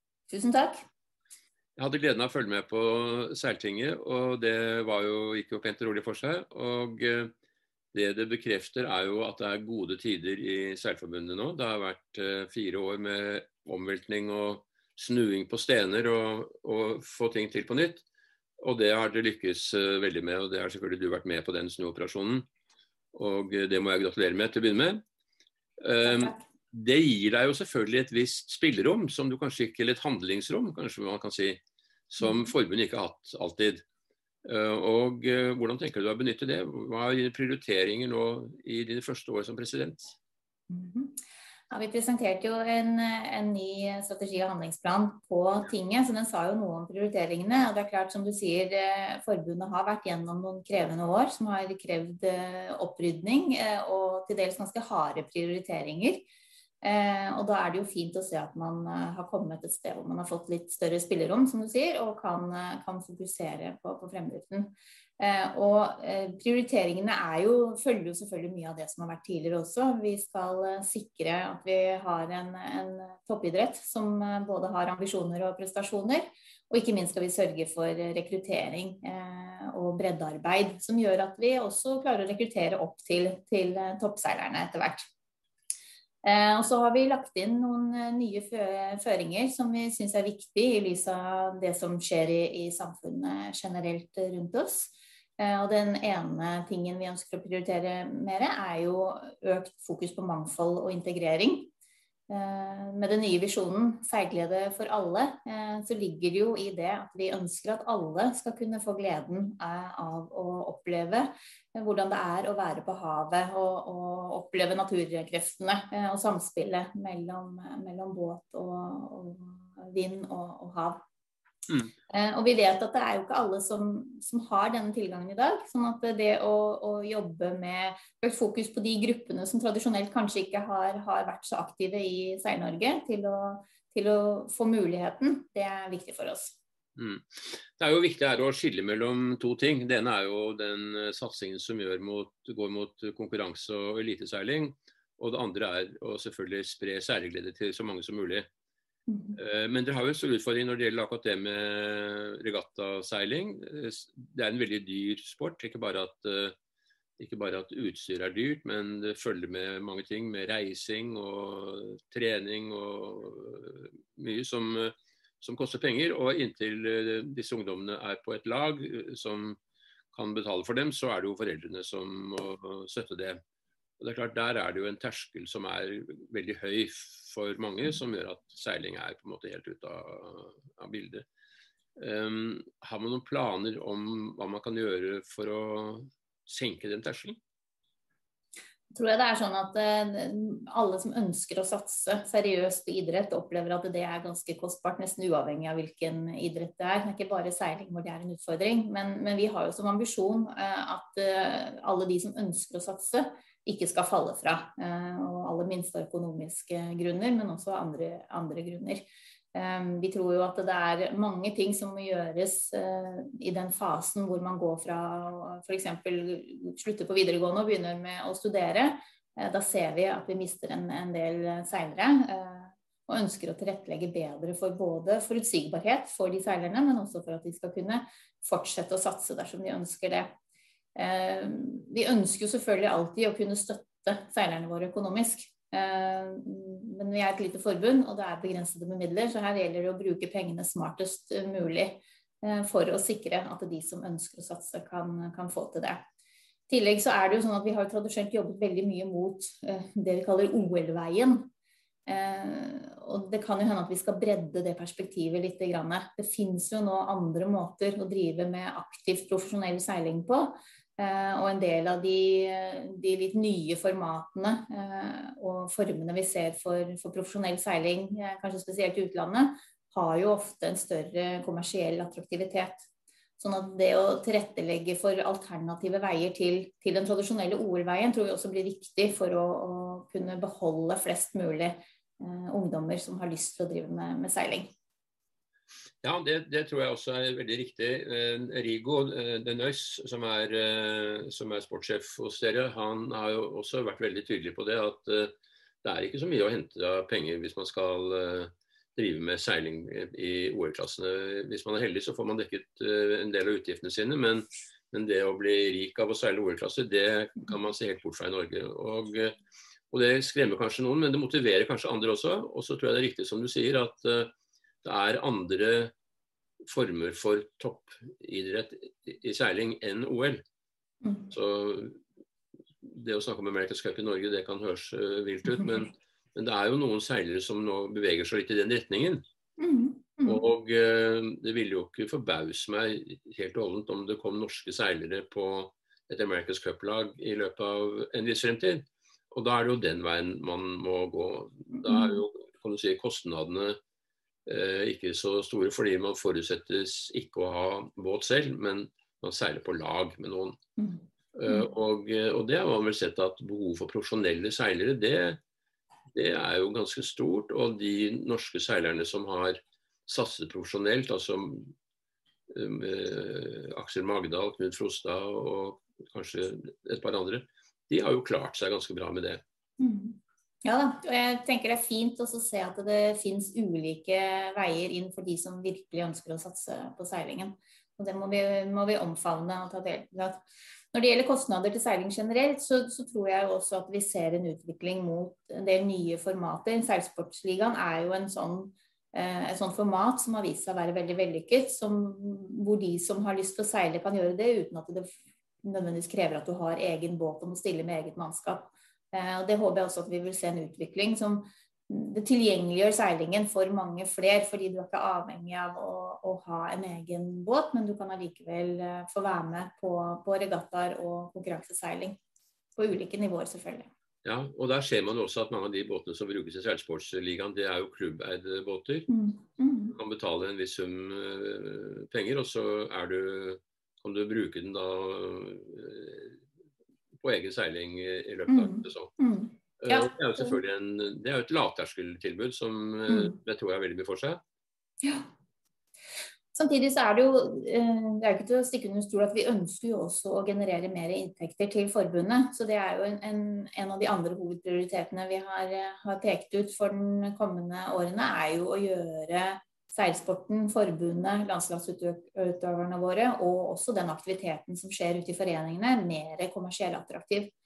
Tusen takk. Jeg hadde gleden av å følge med på Seiltinget, og det var jo, gikk jo pent og rolig for seg. Og eh, det det bekrefter, er jo at det er gode tider i Seilforbundet nå. Det har vært eh, fire år med omveltning og snuing på stener og, og få ting til på nytt. Og det har dere lykkes uh, veldig med, og det har selvfølgelig du vært med på den snuoperasjonen. Og det må jeg gratulere med til å begynne med. Um, det gir deg jo selvfølgelig et visst spillerom, som du kanskje ikke, eller et handlingsrom, kanskje man kan si, som mm. forbundet ikke har hatt alltid. Uh, og hvordan tenker du å benytte det? Hva er dine prioriteringer nå i dine første år som president? Mm -hmm. Ja, Vi presenterte jo en, en, ny strategi- og handlingsplan på tinget, så den sa jo noe om prioriteringene. og det er klart, som du sier, eh, Forbundet har vært gjennom noen krevende år som har krevd eh, opprydning eh, og til dels ganske harde prioriteringer. Og Da er det jo fint å se at man har kommet et sted hvor man har fått litt større spillerom, som du sier, og kan, kan fokusere på, på fremdriften. Eh, og eh, prioriteringene jo, følger jo selvfølgelig mye av det som har vært tidligere også. Vi skal eh, sikre at vi har en, en toppidrett som både har ambisjoner og prestasjoner. Og ikke minst skal vi sørge for rekruttering og breddearbeid, som gjør at vi også klarer å rekruttere opp til, til toppseilerne etter hvert. Og så har vi lagt inn noen nye føringer som vi syns er viktig i lys av det som skjer i, i samfunnet generelt rundt oss. Eh, og den ene tingen vi ønsker å prioritere mer, er jo økt fokus på mangfold og integrering. Eh, med den nye visjonen 'Seilglede for alle' eh, så ligger det jo i det at vi ønsker at alle skal kunne få gleden av å oppleve hvordan det er å være på havet og, og oppleve naturkreftene og samspillet mellom, mellom båt og, og vind og, og hav. Mm. Eh, og vi vet at det er jo ikke alle som, som har denne tilgangen i dag. sånn at det å, å jobbe med økt fokus på de gruppene som tradisjonelt kanskje ikke har, har vært så aktive i Seil-Norge, til, til, å få muligheten, det er viktig for oss. Mm. Det er jo viktig her å skille mellom to ting. Det ene er jo den eh, satsingen som mot, går mot konkurranse og eliteseiling. Og det andre er å selvfølgelig spre særglede til så mange som mulig. Mm. Men dere har jo en stor utfordring når det gjelder akkurat det med regattaseiling. Eh, det er en veldig dyr sport. Ikke bare at, eh, at utstyr er dyrt, men det følger med mange ting. Med reising og trening og mye som, som koster penger. Og inntil disse ungdommene er på et lag som kan betale for dem, så er det jo foreldrene som må støtte det. Og det er klart, Der er det jo en terskel som er veldig høy for mange, som gjør at seiling er på en måte helt ute av, av bildet. Um, har man noen planer om hva man kan gjøre for å senke den terskelen? Tror jeg det er sånn at uh, alle som ønsker å satse seriøst på idrett, opplever at det er ganske kostbart, nesten uavhengig av hvilken idrett det er. Det er ikke bare seiling hvor det er en utfordring. Men, men vi har jo som ambisjon uh, at uh, alle de som ønsker å satse, ikke skal falle fra. Eh, og aller minst av økonomiske grunner, men også andre, andre grunner. Eh, vi tror jo at det er mange ting som må gjøres eh, i den fasen hvor man går fra f.eks. slutter på videregående og begynner med å studere. Da ser vi at vi mister en, en del seilere. Og ønsker å tilrettelegge bedre for både forutsigbarhet for de seilerne, men også for at de skal kunne fortsette å satse dersom de ønsker det. Eh, vi ønsker jo selvfølgelig alltid å kunne støtte seilerne våre økonomisk. Eh, men vi er et lite forbund, og det er begrensede med midler, så her gjelder det å bruke pengene smartest mulig eh, for å sikre at de som ønsker å satse, kan, kan få til det. I tillegg så er det jo sånn at Vi har tradisjonelt jobbet veldig mye mot det vi kaller OL-veien. og Det kan jo hende at vi skal bredde det perspektivet litt. Det finnes jo nå andre måter å drive med aktivt profesjonell seiling på. Eh, og en del av de, de litt nye formatene eh, og formene vi ser for, for, profesjonell seiling, eh, kanskje spesielt i utlandet, har jo ofte en større kommersiell attraktivitet. Sånn at det å tilrettelegge for alternative veier til, til den tradisjonelle OL-veien tror vi også blir viktig for å, å kunne beholde flest mulig eh, ungdommer som har lyst til å drive med, med seiling. Ja, det, det, tror jeg også er veldig riktig. Eh, Rigo de Nøys, som er, eh, som er sportssjef hos dere, han har jo også vært veldig tydelig på det. At det er ikke så mye å hente av penger hvis man skal drive med seiling i OL-klassene. Hvis man er heldig, så får man dekket en del av utgiftene sine. Men, men, det å bli rik av å seile OL-klasse, det kan man se helt bort fra i Norge. Og, og Det skremmer kanskje noen, men det motiverer kanskje andre også. Og så tror jeg det er riktig som du sier, at det er andre former for toppidrett i seiling enn OL. Mm. Så det å snakke om America's Cup i Norge, det kan høres uh, vilt ut. Men, men, det er jo noen seilere som nå beveger seg litt i den retningen. Mm, mm. Og uh, det ville jo ikke forbause meg helt og holdent om det kom norske seilere på et America's Cup-lag i løpet av en viss fremtid. Og da er det jo den veien man må gå. Da er jo kan du si, kostnadene ikke så store, fordi man forutsettes ikke å ha båt selv, men man seiler på lag med noen. Mm. Eh, mm. Og, eh, og, det har man vel sett at behovet for profesjonelle seilere, det, det, er jo ganske stort. Og de norske seilerne som har satset profesjonelt, altså um, Aksel Magdal, Knut Frostad og kanskje et par andre, de har jo klart seg ganske bra med det. Mm. Ja da, og jeg tenker det er fint å se at det finnes ulike veier inn for de som virkelig ønsker å satse på seilingen. Og det må vi, må vi omfavne og ta del i. Når det gjelder kostnader til seiling generelt, så, så, tror jeg også at vi ser en utvikling mot en del nye formater. Seilsportsligaen er jo en sånn, eh, et sånt format som har vist seg å være veldig vellykket. Hvor de som har lyst til å seile, kan gjøre det uten at det nødvendigvis krever at du har egen båt og må stille med eget mannskap. Eh, og Det håper jeg også at vi vil se en utvikling som det tilgjengeliggjør seilingen for mange flere, fordi du er ikke avhengig av å, å ha en egen båt, men du kan allikevel eh, få være med på, på regattaer og konkurranseseiling. På ulike nivåer, selvfølgelig. Ja, og der ser man også at mange av de båtene som brukes i seilsportsligaen, det er jo klubbeide båter. Mm. Mm. Du kan betale en viss sum uh, penger, og så er du, kan du bruke den da på egen seiling i løpet av en mm. sesong. Mm. Ja. Det er jo selvfølgelig en, det er jo et lavterskeltilbud som eh, mm. jeg tror er veldig mye for seg. Ja. Samtidig så er det jo eh, det er ikke til å stikke under stol at vi ønsker jo også å generere mer inntekter til forbundet. Så det er jo en, en av de andre hovedprioritetene vi har, eh, har, pekt ut for den kommende årene, er jo å gjøre seilsporten, forbundet, landslagsutøverne våre og også den aktiviteten som skjer ute i foreningene, mer kommersiell attraktiv.